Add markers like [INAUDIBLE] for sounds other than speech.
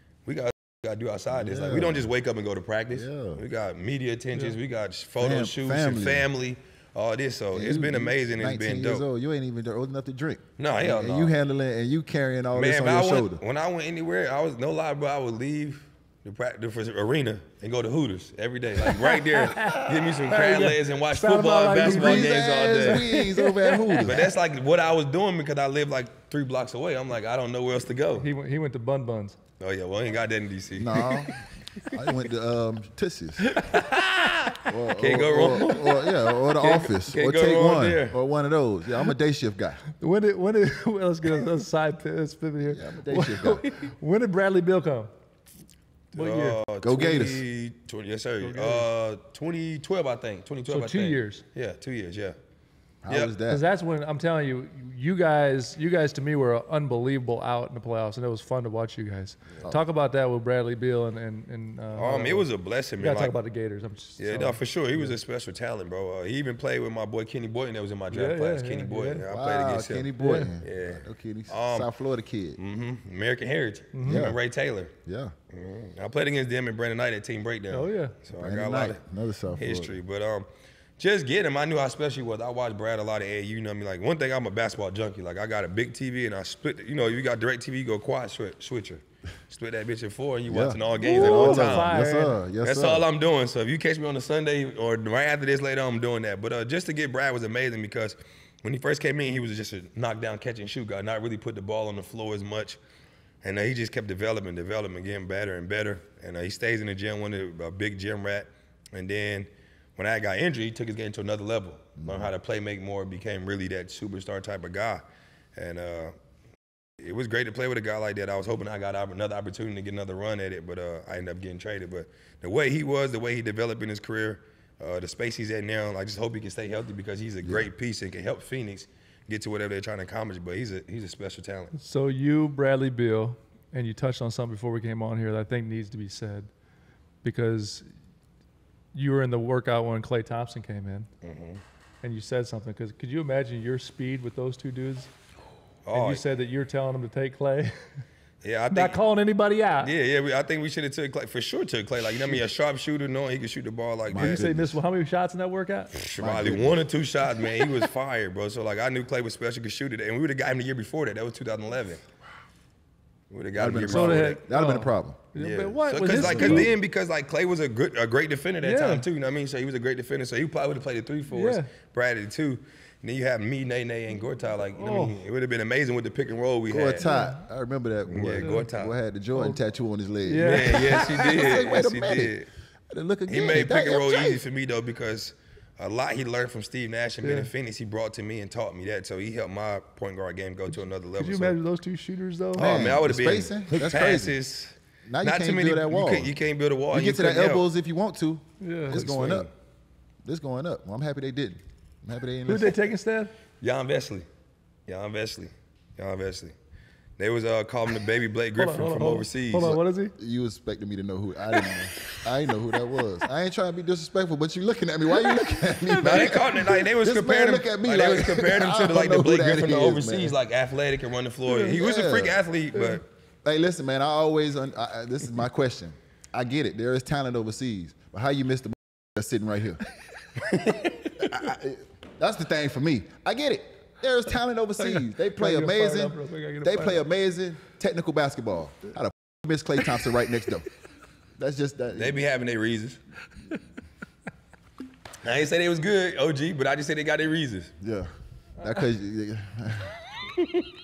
got got to do outside this. Like we don't just wake up and go to practice. Yeah. We got media attentions. We got photo Fam- shoots family. and family. All this. So And it's you- been amazing. It's been years dope. old. You ain't even old enough to drink. No, hell and no. you handling and you carrying all this on your I went, shoulder. when I went anywhere, I was no lie, bro. I would leave the practice arena and go to Hooters every day, like right there. [LAUGHS] give me some crab legs and watch Sound football about and like basketball games all day. Over at Hooters. But that's like what I was doing because I live like three blocks away. I'm like, I don't know where else to go. He went. He went to Bun Buns. Oh yeah, well, I ain't got that in DC. no, I went to um, Tootsie's. [LAUGHS] Or, Can't or- go wrong. Or, yeah, or the Can't- office, can't or go take wrong one, there. or one of those. Yeah, I'm a day shift guy. When did? When did? [LAUGHS] well, let's get a, a side pi- spin here. Yeah, I'm a day shift guy. [LAUGHS] when did Bradley Beal come? What year? Uh, Go 20 Gators. 20 yes, sir. Uh, 2012, I think. 2012, So I two think. years. Yeah, two years. Yeah. How Yeah. was Because that? that's when I'm telling you, you guys, you guys to me were unbelievable out in the playoffs, and it was fun to watch you guys. Talk about that with Bradley Beal and and, and uh, Um, it was a blessing, We man. Like, talk about the Gators. I'm just yeah, so- no, for sure. He was a special talent, bro. Uh, he even played with my boy Kenny Boynton that was in my draft Yeah, class. yeah, Kenny yeah, Boynton. yeah. I played Wow, against Kenny him. Boynton. Yeah. No Kenny, Um, South Florida kid. mm-hmm. American Heritage. Mm-hmm. Yeah. and Ray Taylor. Yeah. Mhm. I played against them and Brandon Knight at Team Breakdown. Oh, yeah. So I Brandon got a lot Knight, of another South Florida. history. But um, just get him. I knew how special he was. I watched Brad a lot of AAU. You know what I mean? Like one thing, I'm a basketball junkie. Like I got a big TV and I split. You know, you got direct TV, you go quad switch, switcher. Split that bitch in four and you Yeah. watching all games Ooh, at one that's time. fire. Yes, sir. Yes, That's sir. all I'm doing. So if you catch me on a Sunday or right after this later, I'm doing that. But uh, just to get Brad was amazing because when he first came in, he was just a knockdown catch and shoot guy, not really put the ball on the floor as much. And uh, he just kept developing, developing, getting better and better. And uh, he stays in the gym, one of the, a big gym rat. And then when I got injured, he took his game to another level. Learned how to play, make more, became really that superstar type of guy. And uh, it was great to play with a guy like that. I was hoping I got another opportunity to get another run at it, but uh, I ended up getting traded. But the way he was, the way he developed in his career, uh, the space he's at now, I just hope he can stay healthy because he's a great piece and can help Phoenix get to whatever they're trying to accomplish. But he's a he's a special talent. So you, Bradley Beal, and you touched on something before we came on here that I think needs to be said, because you were in the workout when Klay Thompson came in, Mm-hmm. and you said something. Because could you imagine your speed with those two dudes? And Oh, you said that you're telling them to take Klay, [LAUGHS] yeah, I think, not calling anybody out. Yeah, yeah, we, I think we should have took Klay for sure. Took Klay, like you know, what I mean, a sharpshooter, knowing he could shoot the ball like My You that. say missed how many shots in that workout? Probably one or two shots, man. He was [LAUGHS] fired, bro. So like I knew Klay was special, could shoot it, and we would have got him the year before that. That was 2011. We would have got him the year That'd So that. had- That'd have been oh. a problem. Yeah. But what? Cause his like, cause then because like Klay was a good, a great defender that Yeah. time too. You know what I mean? So he was a great defender. So he probably would have played the three for us. Yeah. Brad did two. And then you have me, Nene, and Gortat. Like, you know what I oh. mean? It would have been amazing with the pick and roll we had. Gortat. I remember that. Boy. Yeah, Gortat. Boy had the Jordan tattoo on his leg. Yeah. Yeah, yes, he [LAUGHS] did. Like, yes, a he minute. did. Look again. He made That pick and roll easy for me though because a lot he learned from Steve Nash and being Yeah. in Phoenix. He brought to me and taught me that. So he helped my point guard game go to another level. Could you So- imagine those two shooters though? Oh Man, man, I would have the been spacing? quick That's crazy. Now you Not can't too many. build that wall. You, can't, you can't build a wall. You and get to couldn't the help. elbows if you want to. Yeah. It's going swing. up. It's going up. Well, I'm happy they didn't. I'm happy they didn't. Who did they listen. take instead? Jan Vesely. Jan Vesely. Jan Vesely. They was uh, calling the baby Blake Hold on, Griffin hold on, from hold on. overseas. Hold on, what is he? You expected me to know who? I didn't know. I didn't know who that was. I ain't trying to be disrespectful, but you looking at me. Why you looking at me? [LAUGHS] They called it like they was This comparing him. look at me like, they was comparing him [LAUGHS] to the, like the Blake Griffin is, overseas, man. like athletic and run the floor. He was a freak athlete, but Hey, listen, man. I always. Un- I, this is my question. I get it. There is talent overseas, but how you miss the [LAUGHS] that's sitting right here? I- I- that's the thing for me. I get it. There is talent overseas. They play I gotta get fired amazing. up real quick. I gotta They play amazing technical basketball. How the miss Klay Thompson right next door? That's just that. they be having their reasons. [LAUGHS] I ain't say they was good, OG, but I just say they got their reasons. Yeah. That cause